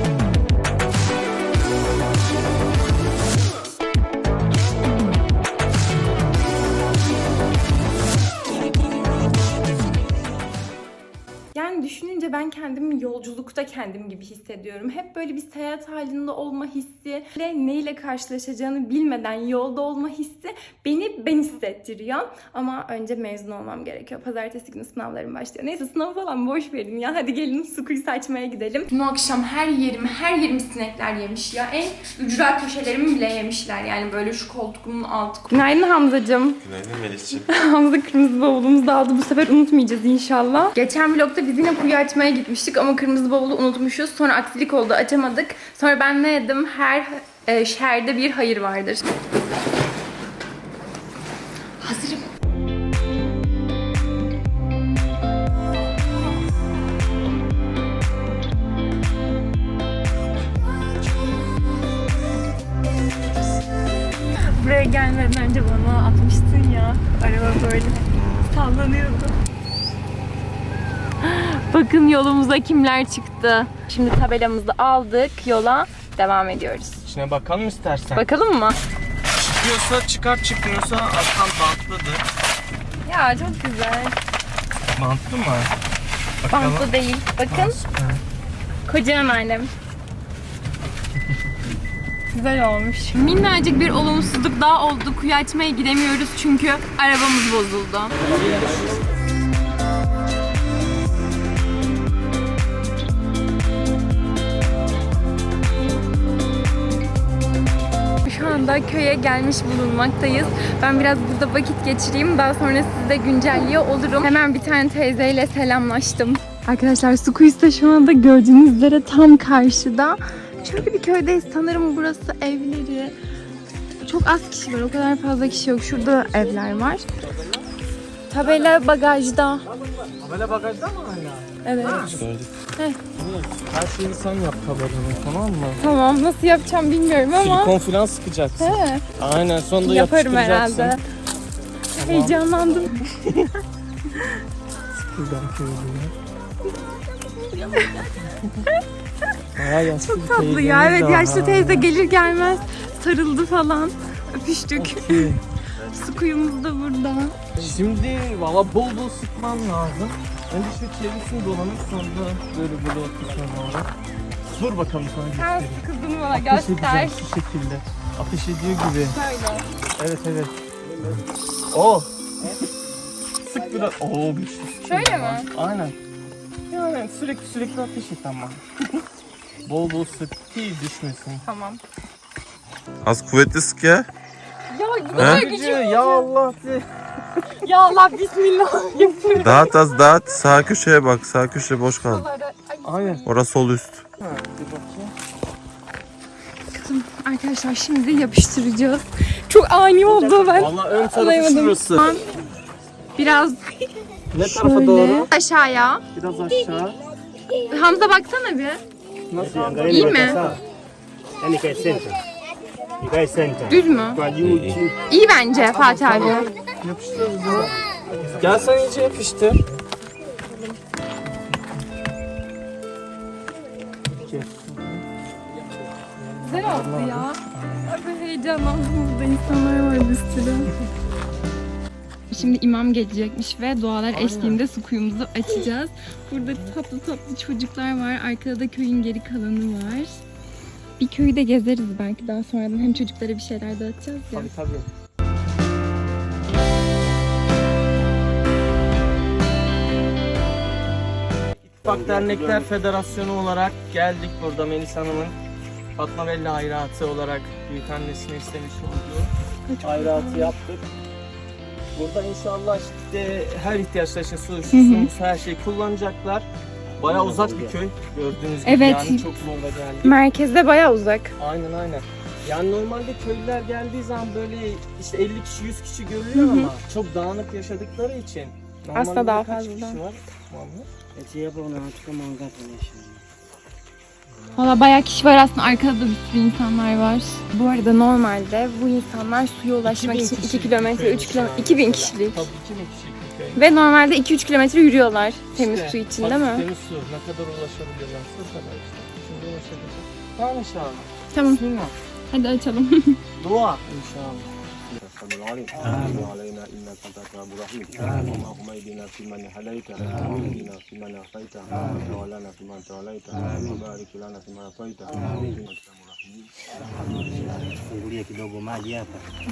Ben kendimi yolculukta kendim gibi hissediyorum. Hep böyle bir seyahat halinde olma hissi ve neyle karşılaşacağını bilmeden yolda olma hissi beni ben hissettiriyor. Ama önce mezun olmam gerekiyor. Pazartesi günü sınavlarım başlıyor. Neyse sınav falan boş verin ya. Hadi gelin su kuyusu açmaya gidelim. Bu akşam her yerimi, her yerimi sinekler yemiş ya. En ücra köşelerimi bile yemişler. Yani böyle şu koltuğumun altı. Günaydın Hamzacığım. Günaydın Melis'ciğim. Hamza kırmızı bavulumuzu da aldı. Bu sefer unutmayacağız inşallah. Geçen vlogda biz yine kuyu açmaya gitmiştik ama kırmızı bavulu unutmuşuz. Sonra aksilik oldu açamadık. Sonra ben ne dedim? Her e, şerde bir hayır vardır. Hazırım. Buraya gelmeden önce bana atmıştın ya. Araba böyle sallanıyordu. Bakın yolumuza kimler çıktı. Şimdi tabelamızı aldık. Yola devam ediyoruz. İçine bakalım istersen. Bakalım mı? Çıkıyorsa çıkar çıkmıyorsa alttan bantlıdır. Ya çok güzel. Bantlı mı? Bakalım. Bantlı değil. Bakın. Kocaman annem. Güzel olmuş. Minnacık bir olumsuzluk daha oldu. Kuyu açmaya gidemiyoruz çünkü arabamız bozuldu. Anda köye gelmiş bulunmaktayız. Ben biraz burada vakit geçireyim. Daha sonra sizi de güncelliyor olurum. Hemen bir tane teyzeyle selamlaştım. Arkadaşlar su kuyusu da şu anda gördüğünüz üzere tam karşıda. Şöyle bir köydeyiz. Sanırım burası evleri. Çok az kişi var. O kadar fazla kişi yok. Şurada evler var. Tabela bagajda. Tabela bagajda mı hala? Evet. Heh. Her şeyi sen yap tabelanın tamam mı? Tamam. Nasıl yapacağım bilmiyorum ama. Silikon falan sıkacaksın. He, Aynen sonunda yaparım yapıştıracaksın. herhalde. Heyecanlandım. Buradan köyüne. Bayağı bir Tatlı ya. Evet yaşlı teyze gelir gelmez sarıldı falan. Öpüştük. Su kuyumuz da burada. Şimdi valla bol bol sıkman lazım. Önce şu çevresini dolanıp sonra böyle böyle atışman lazım. Dur bakalım sana Sen göstereyim. kızını bana Ateş göster. edeceğim şu şekilde. Ateş ediyor gibi. Şöyle. Evet evet. Oh. Sık biraz. Oo bir şey. Şöyle mi? Aynen. Yani sürekli sürekli ateş et ama. bol bol sık ki düşmesin. Tamam. Az kuvvetli sık ya. Ya bu kadar He? gücüm. ya Allah de. Ya Allah bismillah. Dağıt az dağıt. Sağ köşeye bak. Sağ köşe boş kaldı. Ay, Aynen. Orası sol üst. Ha, bir bakayım. Kızım arkadaşlar şimdi yapıştıracağız. Çok ani oldu ben. Valla ön tarafı Anlayamadım. şurası. Biraz Ne tarafa şöyle. doğru? Aşağıya. Biraz aşağı. Hamza baksana bir. Nasıl? İyi mi? Yani. Düz mü? İyi bence Fatih abi. Yapıştırırız ya. Gel sen iyice yapıştır. Güzel oldu ya. Ben heyecanlandım burada insanlar var bir sürü. Şimdi imam gelecekmiş ve dualar eşliğinde su kuyumuzu açacağız. Burada tatlı tatlı çocuklar var. Arkada da köyün geri kalanı var. Bir köyü de gezeriz belki daha sonradan. Hem çocuklara bir şeyler dağıtacağız ya. Tabii tabii. İttifak Dernekler Federasyonu olarak geldik burada Melis Hanım'ın Fatma Belli hayratı olarak büyük annesine istemiş olduğu hayratı yaptık. Burada inşallah işte her ihtiyaçları için su, su, hı. su, her şeyi kullanacaklar. Bayağı uzak bir köy gördüğünüz gibi Evet. yani çok zorla geldik. Merkezde bayağı uzak. Aynen aynen. Yani normalde köylüler geldiği zaman böyle işte 50 kişi 100 kişi görülüyor ama çok dağınık yaşadıkları için. Normalde Aslında daha kaç fazla. kişi var? Muhammed? Valla bayağı kişi var aslında arkada da bir sürü insanlar var. Bu arada normalde bu insanlar suya ulaşmak 2000 için 2 kişilik kilometre, köymüş 3 kilometre, yani 2000 mesela. kişilik. Tabii 2000 kişilik. Ve normalde 2-3 kilometre yürüyorlar temiz İşte, su için değil mi? Temiz su. Ne kadar ulaşabiliyorlarsa o kadar işte. Şimdi ulaşabilirler. Tamam inşallah. Tamam Bismillah. hadi açalım. Dua inşallah. تقبل عليك اللهم علينا انك انت التواب الرحيم اللهم اهدنا فيمن هديت واهدنا فيمن عافيت وتولنا فيمن توليت وبارك لنا فيما اعطيت fungulia kidogo maji hapa,